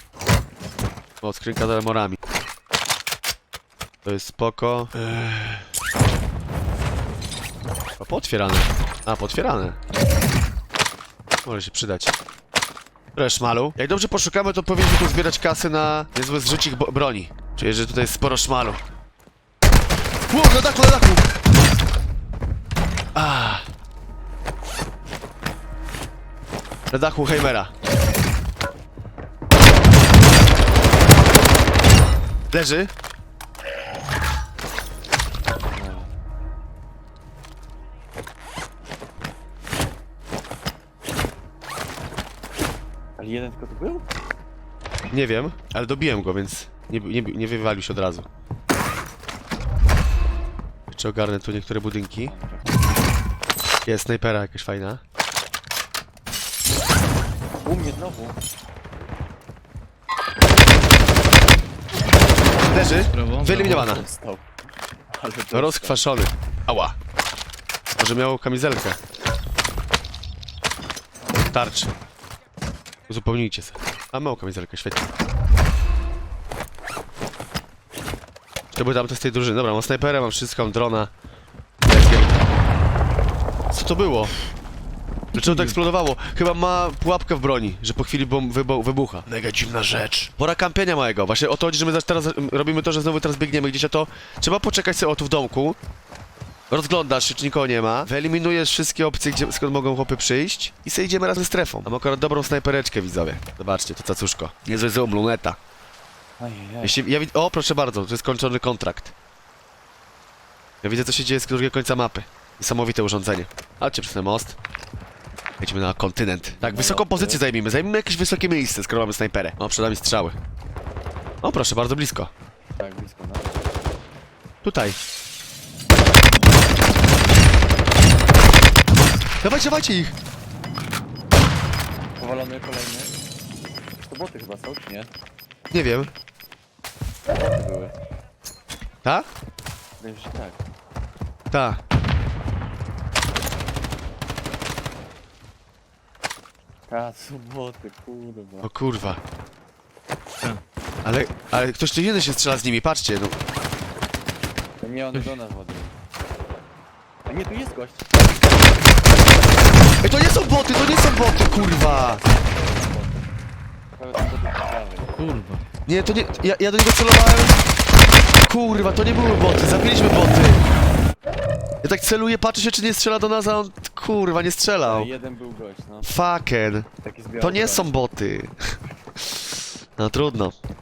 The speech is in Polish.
O, skrzynka z armorami. To jest spoko. Eee. A potwierane. A, potwierane. Może się przydać. Trochę szmalu. Jak dobrze poszukamy, to powinniśmy tu zbierać kasy na niezły zrzucik broni. Czyli, że tutaj jest sporo szmalu. Ło, na dachu, na dachu! A. Na dachu Heimera. Leży. Ale jeden tylko tu był? Nie wiem, ale dobiłem go, więc nie, nie, nie wywalił się od razu. Jeszcze ogarnę tu niektóre budynki. Jest snajpera jakaś fajna. U mnie znowu. Leży. Brawo. Wyeliminowana. Dostał. Ale dostał. Rozkwaszony. Ała. Może miał kamizelkę. Tarczy. Uzupełnijcie sobie. A miał kamizelkę, świetnie. To były tamte z tej drużyny. Dobra, mam snajperę, mam wszystko, mam drona. Co to było? Dlaczego to eksplodowało? Chyba ma pułapkę w broni, że po chwili bom wybucha. Mega dziwna rzecz. Pora kampienia małego. Właśnie o to chodzi, że my zaś teraz robimy to, że znowu teraz biegniemy gdzieś, a to trzeba poczekać sobie o tu w domku. Rozglądasz się, czy nikogo nie ma. Wyeliminujesz wszystkie opcje, gdzie, skąd mogą chłopy przyjść i sobie idziemy razem strefą. Mam akurat dobrą snajpereczkę, widzowie. Zobaczcie, to cacuszko. Niezły zoom, luneta. Ajajaj. Jeśli, ja wid- o, proszę bardzo, to jest skończony kontrakt. Ja widzę, co się dzieje z drugiego końca mapy. Niesamowite urządzenie. Chodźcie przez ten most. Jedziemy na kontynent. Tak, wysoką pozycję zajmijmy. Zajmijmy jakieś wysokie miejsce, skoro mamy snajperę. O, przed nami strzały. O, proszę, bardzo blisko. Tak, blisko, no. Tutaj. Dawajcie, dawajcie ich! Powalony kolejny. To boty chyba są, czy nie? Nie wiem. Boty były. Ta? Wydaje mi się, że tak. Ta. A, są boty, kurwa. O kurwa. Ale, ale ktoś tu jeden się strzela z nimi, patrzcie, no. To nie one do nas wody. A nie, tu jest gość. Ej, to nie są boty, to nie są boty, kurwa! Prawie są. Kurwa. Nie, to nie, ja, ja do niego celowałem. Kurwa, to nie były boty, zabiliśmy boty. Ja tak celuję, patrzę się, czy nie strzela do nas, a on, kurwa, nie strzelał. Jeden był gość, no. Fucken. Taki zbiorowy To nie są boty. No trudno.